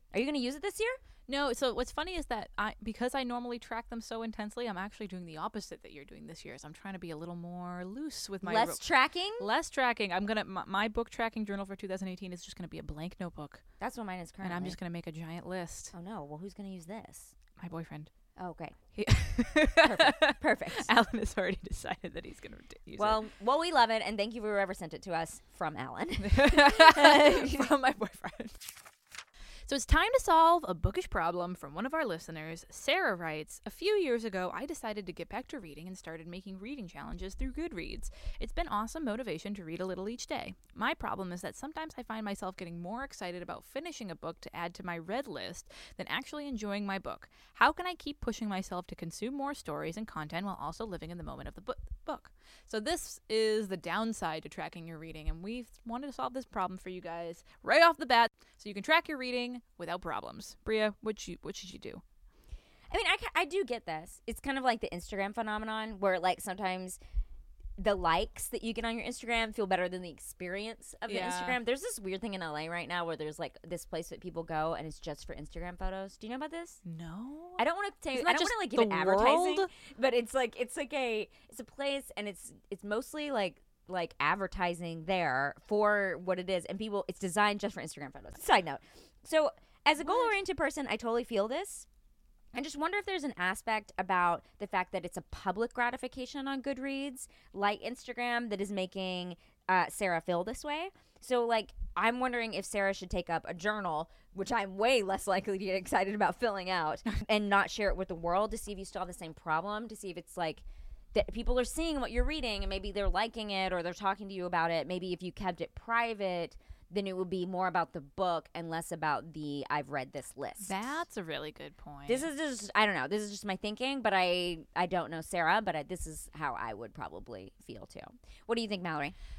are you gonna use it this year? No, so what's funny is that I because I normally track them so intensely, I'm actually doing the opposite that you're doing this year. So I'm trying to be a little more loose with my Less ro- tracking. less tracking. I'm gonna my, my book tracking journal for 2018 is just gonna be a blank notebook, That's what mine is currently. and I'm just gonna make a giant list. Oh no! Well, who's gonna use this? My boyfriend, Oh, great. he- Perfect. Perfect. Alan has already decided that he's gonna d- use Well, well, we love it, and thank you for whoever sent it to us from Alan. it from my boyfriend. So it's time to solve a bookish problem from one of our listeners. Sarah writes A few years ago, I decided to get back to reading and started making reading challenges through Goodreads. It's been awesome motivation to read a little each day. My problem is that sometimes I find myself getting more excited about finishing a book to add to my read list than actually enjoying my book. How can I keep pushing myself to consume more stories and content while also living in the moment of the bu- book? So, this is the downside to tracking your reading, and we wanted to solve this problem for you guys right off the bat so you can track your reading without problems. Bria, what you what should you do? I mean, I, ca- I do get this. It's kind of like the Instagram phenomenon where, like, sometimes the likes that you get on your Instagram feel better than the experience of Yeah. the Instagram. There's this weird thing in LA right now where there's like this place that people go and it's just for Instagram photos. Do you know about this? No. I don't want to say. Isn't I that don't want just to like the give it advertising, world? but it's like it's like a it's a place, and it's it's mostly like like advertising there for what it is, and people it's designed just for Instagram photos. Side note, so as a goal oriented person, I totally feel this. I just wonder if there's an aspect about the fact that it's a public gratification on Goodreads, like Instagram, that is making uh, Sarah feel this way. So, like, I'm wondering if Sarah should take up a journal, which I'm way less likely to get excited about filling out, and not share it with the world to see if you still have the same problem, to see if it's like that people are seeing what you're reading and maybe they're liking it or they're talking to you about it. Maybe if you kept it private, then it would be more about the book and less about the I've read this list. That's a really good point. This is just I don't know. This is just my thinking, but I I don't know Sarah, but I, this is how I would probably feel too. What do you think, Mallory?